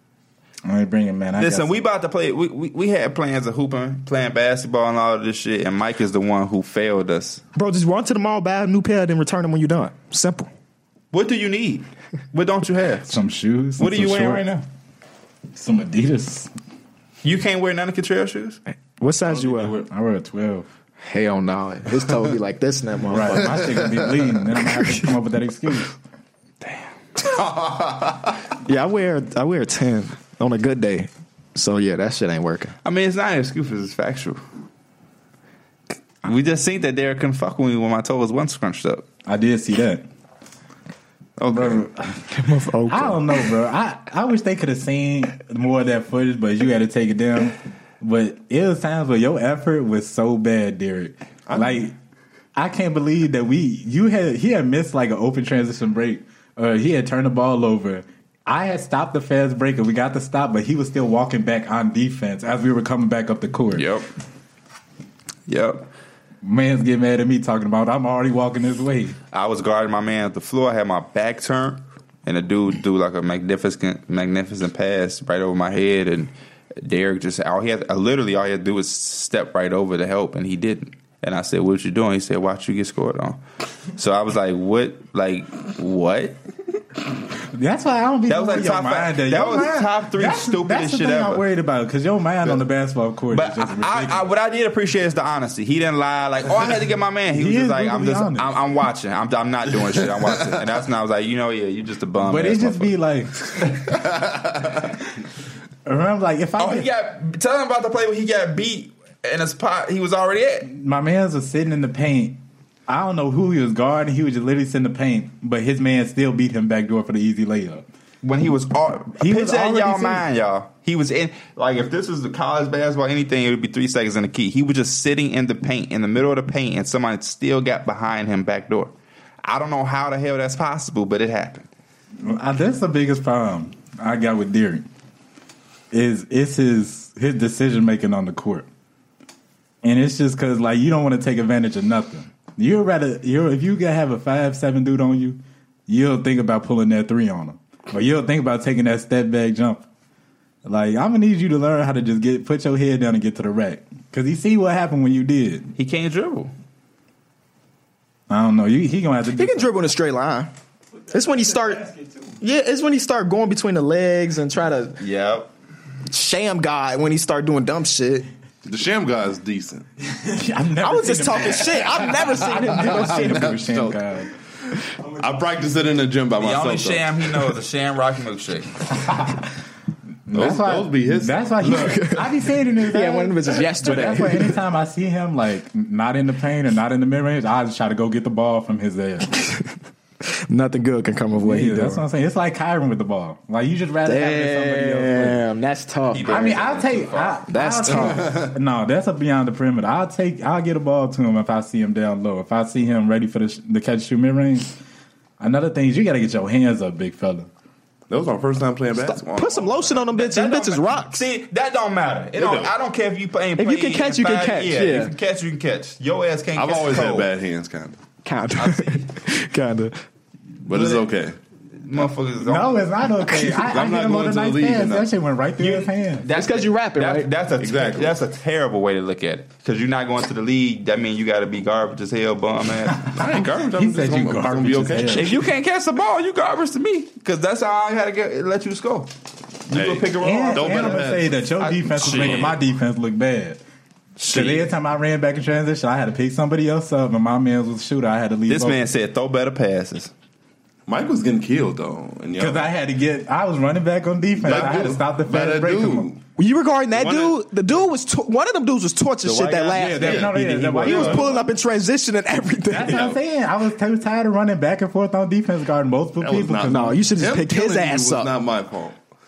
I ain't bringing man. I Listen, got we some- about to play. We, we we had plans of hooping, playing basketball, and all of this shit. And Mike is the one who failed us. Bro, just run to the mall, buy a new pair, then return them when you're done. Simple. What do you need? What don't you have? some shoes. What are some you wearing right shorts, now? Some Adidas. You can't wear none of Contreras shoes. What size you think wear? I wear a twelve. Hell no. His toe would be like this in that motherfucker. Right, my shit gonna be bleeding. Then I'm gonna have to come up with that excuse. Yeah, I wear I wear a ten on a good day. So yeah, that shit ain't working. I mean, it's not an excuse. It's factual. We just seen that Derek couldn't fuck with me when my toe was one scrunched up. I did see that. Oh, Bro, Oh, I don't know, bro. I, I wish they could have seen more of that footage, but you had to take it down. But it was times where your effort was so bad, Derek. Like I can't believe that we you had he had missed like an open transition break. Uh, he had turned the ball over. I had stopped the fast break and we got the stop, but he was still walking back on defense as we were coming back up the court. Yep. Yep. Man's getting mad at me talking about I'm already walking this way. I was guarding my man at the floor. I had my back turned, and the dude do like a magnificent, magnificent pass right over my head, and Derek just all he had, uh, literally all he had to do was step right over to help, and he didn't. And I said, "What you doing?" He said, "Watch you get scored on." So I was like, "What? Like what?" That's why I don't be. That was knowing like your top five- mind, that your was mind- top three that's, stupidest that's the shit thing ever. I'm worried about because your mind on the basketball court is But just I, ridiculous. I, what I did appreciate is the honesty. He didn't lie like, "Oh, I had to get my man." He, He was is just like, "I'm brutally just, I'm, honest. I'm watching. I'm, I'm not doing shit. I'm watching." And that's when I was like, "You know, yeah, you just a bum." but ass it just motherfucker." be like. Remember, like if I Oh, he got. Tell him about the play where he got beat in a spot he was already at. my man's was sitting in the paint. I don't know who he was guarding. He was just literally sitting in the paint, but his man still beat him backdoor for the easy layup. When he was all. He picture was that in already y'all seen. mind, y'all. He was in. Like, if this was the college basketball, anything, it would be three seconds in the key. He was just sitting in the paint, in the middle of the paint, and somebody still got behind him backdoor. I don't know how the hell that's possible, but it happened. I, Uh, that's the biggest problem I got with Deering is it's his his decision making on the court, and it's just because like you don't want to take advantage of nothing. You'd rather you if you can have a five seven dude on you, you'll think about pulling that three on him, or you'll think about taking that step back jump. Like I'm gonna need you to learn how to just get put your head down and get to the rack because you see what happened when you did. He can't dribble. I don't know. You, he gonna have to. He Do, can dribble in a straight line. It's when he start. Yeah, it's when he start going between the legs and try to Yep. sham guy when he start doing dumb shit. the Sham guy is decent. I've never I was seen just him- talking shit. I've never seen him do no I've seen shit. him do a sham guy. I practice it in the gym by The myself. only though. sham he knows is a sham rocky milkshake. That's Those- why, those be his- That's why he, I be saying it in his Yeah, eyes. one of his is yesterday. But that's why anytime I see him like not in the paint or not in the mid range, I just try to go get the ball from his ass. Nothing good can come of what he Yeah, that's does. what I'm saying. It's like Kyron with the ball. Like you just rather have it than somebody else. play. Damn, that's tough. He I mean, I'll That's take. too far. I, That's I'll Take, no, that's a beyond the perimeter. I'll take. I'll get a ball to him if I see him down low. If I see him ready for the, sh- the catch shoot mid range. Another thing is you got to get your hands up, big fella. That was our first time playing basketball. Put some lotion on them bitches. Them That bitches don't ma- rocks. See, that don't matter. It don't, don't. I don't care if you play. If you can catch, you can catch, yeah. you can catch, you can catch. Your ass can't. I've catch the always had cold. bad hands, kind of, Kinda, kinda. but it's okay. Motherfuckers. No, don't- it's not okay. I, I I'm get not him on going the to the nice league pass. tonight. That shit went right through his hand. That's because you rapping, That- right? That's a Exactly. that's a terrible way to look at it because you're not going to the league. That means you got to be garbage as hell, bum man. I ain't garbage. I'm He just said gonna, you it's gonna garbage be as okay. hell. if you can't catch the ball, you garbage to me because that's how I had to get let you score. You Hey. go pick and roll. And, Don't and let I'm him gonna pass. say that your I- defense was making Shit. my defense look bad. Cause every time I ran back in transition, I had to pick somebody else up, and my man was a shooter. I had to leave. This open. man said, "Throw better passes." Mike was getting killed though, and y'all- Because I had to get, I was running back on defense. That I had to dude- stop the that fast break. dude. Him. When you regarding that One dude, of- the dude was to- one of them dudes was torching shit white that guy? last. Yeah, game. no, yeah, that white he was guy. pulling up in transition and everything. That's what I'm saying. I was too tired of running back and forth on defense guarding multiple That was people. not- 'cause no, you should Him just pick his killing you ass was up. Not my fault.